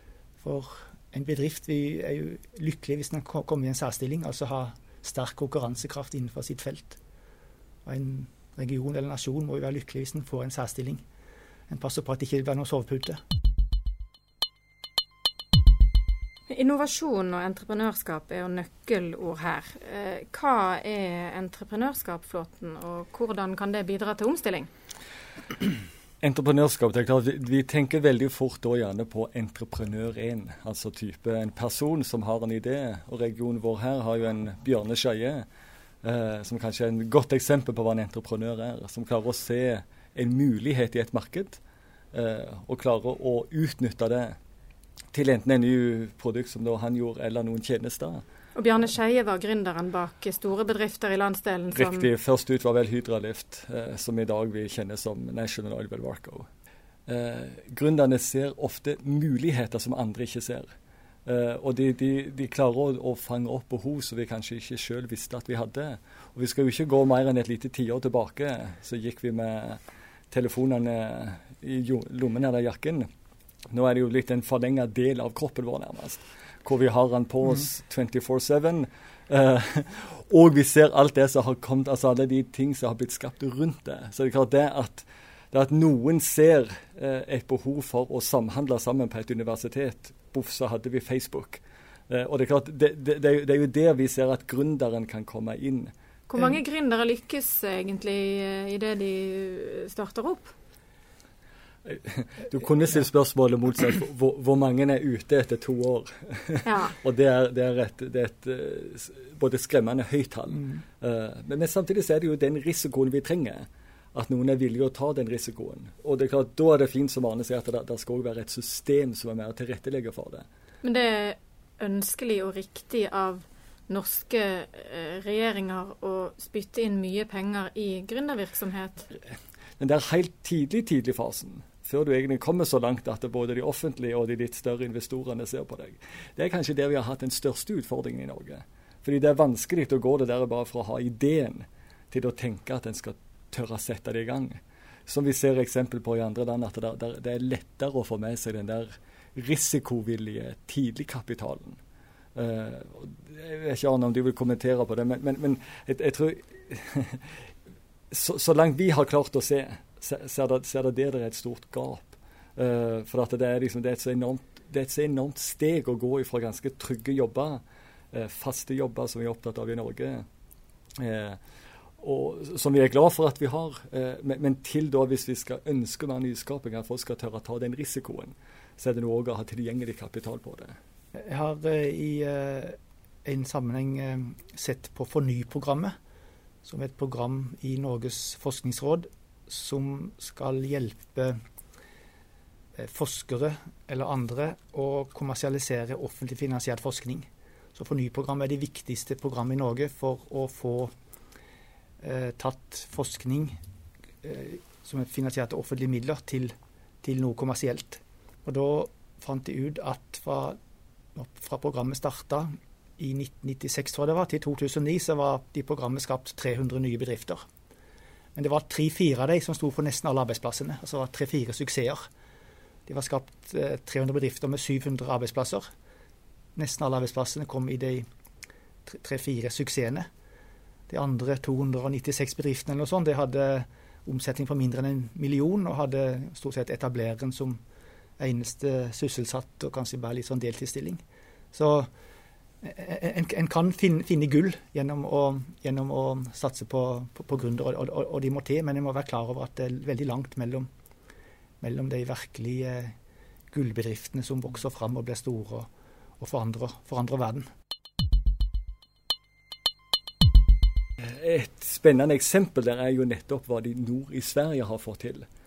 For en bedrift er jo lykkelig hvis den kommer i en særstilling, altså har sterk konkurransekraft innenfor sitt felt. Og en region eller nasjon må jo være lykkelig hvis den får en særstilling. En passer på at det ikke blir noen sovepute. Innovasjon og entreprenørskap er jo nøkkelord her. Eh, hva er entreprenørskap, Flåten, og hvordan kan det bidra til omstilling? Entreprenørskap, det er klart, vi, tenker veldig fort da gjerne på entreprenør 1. Altså type en person som har en idé. Og regionen vår her har jo en Bjørne Skeie, eh, som kanskje er en godt eksempel på hva en entreprenør er. Som klarer å se en mulighet i et marked, eh, og klarer å utnytte det til enten en ny produkt som han gjorde, eller noen tjenester. Og Bjarne Skeie var gründeren bak store bedrifter i landsdelen som Riktig. Først ut var vel Hydralift, eh, som i dag vi kjenner som National Oil Well Warco. Eh, gründerne ser ofte muligheter som andre ikke ser. Eh, og de, de, de klarer å, å, fange opp behov som vi kanskje ikke sjøl visste at vi hadde. Og vi skal jo ikke gå mer enn et lite tiår tilbake, så gikk vi med telefonene i lommen eller jakken. Nå er det jo litt en forlenga del av kroppen vår, nærmest hvor vi har den på oss 24-7. Uh, og vi ser alt det som har kommet, altså alle de ting som har blitt skapt rundt det. Så det er klart det at, det at noen ser uh, et behov for å samhandle sammen på et universitet Boff, så hadde vi Facebook. Uh, og Det er klart, det, det, det, er jo der vi ser at gründeren kan komme inn. Hvor mange gründere lykkes egentlig i det de starter opp? Du kunne stilt spørsmålet motsatt. Hvor, hvor, mange er ute etter to år? Ja. og det er, det, er et, det er, et, eh, både skremmende høyt tall. Mm. Uh, men, men, samtidig så er det jo den risikoen vi trenger. At noen er villige å ta den risikoen. Og det er klart, Da er det fint som Arne sier, at det, det skal også være et system som er mer tilrettelegger for det. Men det er ønskelig og riktig av norske eh, regjeringer å spytte inn mye penger i gründervirksomhet? det er helt tidlig tidlig fasen, før du egentlig kommer så langt at både de offentlige og de litt større investorene ser på deg, det er kanskje der vi har hatt den største utfordringen i Norge. Fordi det er vanskelig å gå det der bare for å ha ideen til å tenke at en skal tørre å sette det i gang. Som vi ser eksempel på i andre land, at det, det er lettere å få med seg den der risikovillige tidligkapitalen. Uh, jeg vet ikke om du vil kommentere på det, men, men, men jeg, jeg, tror så, så, langt vi har klart å se, så, er, det, så det der det er et stort gap. Uh, for det er, liksom, det, er enormt, det er, et så enormt, steg å gå fra ganske trygge jobber, uh, faste jobber som vi er opptatt av i Norge, og, som vi er glad for at vi har. Men, men, til da, hvis vi skal ønske mer nyskaping, at folk skal tørre å ta den risikoen, så er det noe å ha tilgjengelig kapital på det. Jeg har i en sammenheng sett på Forny-programmet som er et program i Norges forskningsråd som skal hjelpe eh, forskere eller andre å kommersialisere offentlig finansiert forskning. Så Fornyprogrammet er det viktigste programmet i Norge for å få eh, tatt forskning eh, som er finansiert av offentlige midler, til, til, noe kommersielt. Og Da fant de ut at fra, fra programmet starta i 1996, tror jeg det var, til 2009 så var de programmet skapt 300 nye bedrifter. Men det var tre-fire av de som sto for nesten alle arbeidsplassene. Altså tre-fire suksesser. Det var skapt eh, 300 bedrifter med 700 arbeidsplasser. Nesten alle arbeidsplassene kom i de tre-fire suksessene. De andre 296 bedriftene eller noe sånt, de hadde omsetning på mindre enn en million, og hadde stort sett etablereren som eneste sysselsatt, og kanskje bare litt sånn deltidsstilling. Så en, en, kan finne, finne gull gjennom å, gjennom å, satse på, på, på gründere, og, og, og, de må til, men en må være klar over at det er veldig langt mellom, mellom de virkelige gullbedriftene som vokser fram og blir store og, og forandrer, forandrer, verden. Et spennende eksempel der er jo nettopp hva de nord i Sverige har fått til.